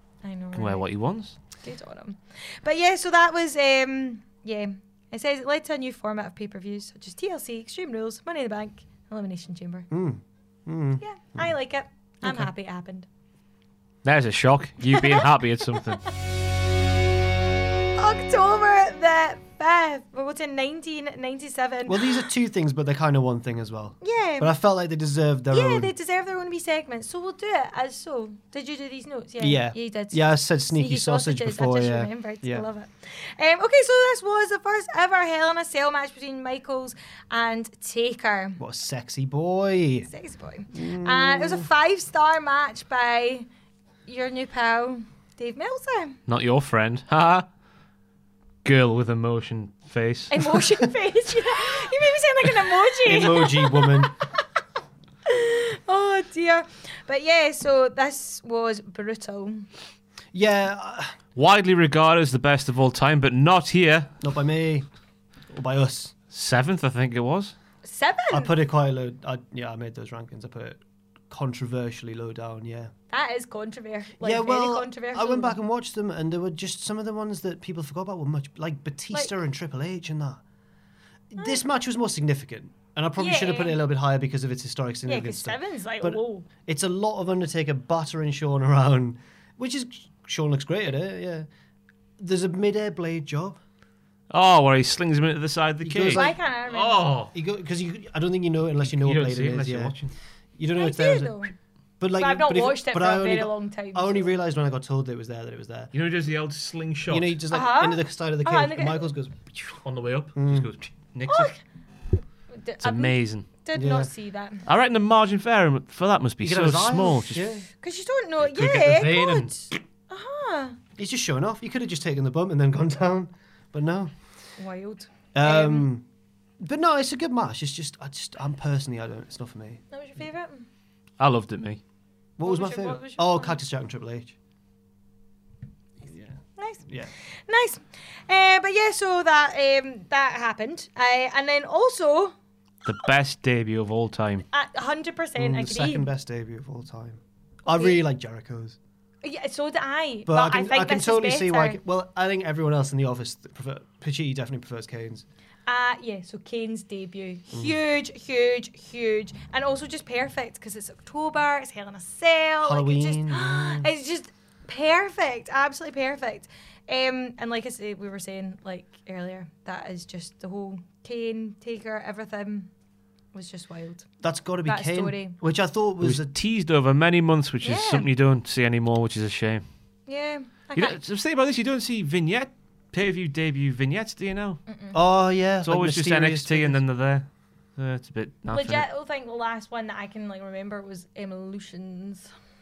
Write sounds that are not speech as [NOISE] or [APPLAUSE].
I know. Can wear what he wants. Good on him. But yeah, so that was um yeah. It says it led to a new format of pay-per-views such as TLC, Extreme Rules, Money in the Bank, Elimination Chamber. Hmm. Yeah, I like it. I'm happy it happened. There's a shock. You [LAUGHS] being happy at something. October the fifth. We're going to 1997. Well, these are two things, but they're kind of one thing as well. yeah. But I felt like they deserved their yeah, own... they deserve their own wee segments, so we'll do it as so. Did you do these notes? Yeah, yeah. you did. Yeah, I said sneaky, sausage sausages, before, I just yeah. remembered. Yeah. I love it. Um, okay, so this was the first ever Hell in a Cell match between Michaels and Taker. What a [LAUGHS] sexy boy. Sexy boy. And it was a Mm. five star match by your new pal, Dave Meltzer. [LAUGHS] Not your friend. Ha. Girl with emotion face. Emotion [LAUGHS] face. Yeah. You made me sound like an emoji. Emoji woman. oh dear. But yeah, so this was brutal. Yeah, uh, Widely regarded as the best of all time, but not here. not by me. Or by us. Seventh, I think it was. Seven. I put it quite low. I, yeah, I made those rankings. I put it controversially low down. Yeah. That is controversial. Like, yeah. very Well, controversial. I went back and watched them, and there were just some of the ones that people forgot about were much like Batista and Triple H and that. This match was more significant, and I probably should have put it a Yeah. little bit higher because of its historic Yeah, significance. because stuff. seven's like But low. it's a lot of Undertaker battering Sean around, which is Sean looks great at it. Yeah. There's a mid-air blade job. Oh, where he slings him into the side of the He cage. goes Why like- can't I remember? oh, You go because you. I don't think you know it unless you know you what don't blade see it it is. unless you're yeah. watching. You don't know I it's there. do is it? though. But like, But I've not if- watched it but for I a only very got- long time, I only so- realised when I got told that it was there that it was there. You know he does the old slingshot You know, he just like Uh-huh. into the side of the cage. Uh-huh, look and at- Michael's goes. on the way up. mm. Just goes, nicks it. D- It's I amazing. did Yeah. not see that I reckon the margin fair for that must be You so small. Just Yeah. because you don't know. could get Yeah, the vein God. and- Uh-huh. He's just showing off. You could have just taken the bump and then [LAUGHS] gone down, but no. Wild. Um, but no, it's a good match. It's just I just I'm personally I don't. It's not for me. That was your favourite. I loved it, me. What, was, was my your- what favorite? was your Oh, one? Cactus Jack and Triple H. Nice. Yeah. Nice. Uh, but yeah, so that um, that happened. Uh, and then also, The best debut of all time. at 100% Mm, I the second agree. best debut of all time. I really like Jericho's, Yeah, so did I. but I can, think can this totally is see why. better. Well, I think everyone else in the office th- prefer Pachi definitely prefers Kane's. Uh, yeah, so Kane's debut. Mm. Huge, huge, huge. And also just perfect because it's October, it's Hell in a Cell. Halloween, Like [GASPS] it's, just, it's just perfect, absolutely perfect. Um, and like I said, we were saying like earlier, that is just the whole Kane, Taker, everything was just wild. That's got to be That Kane, story. which I thought It was was a teased over many months, which is Yeah. something you don't see anymore, which is a shame. Yeah. I You know, I can't- was thinking about this. You don't see vignette, pay per view debut vignettes, do you know? Mm. oh yeah. It's always just NXT and then they're there. Uh, it's a bit naff, Legit, isn't I it? don't think the last one that I can like remember was Evolutions.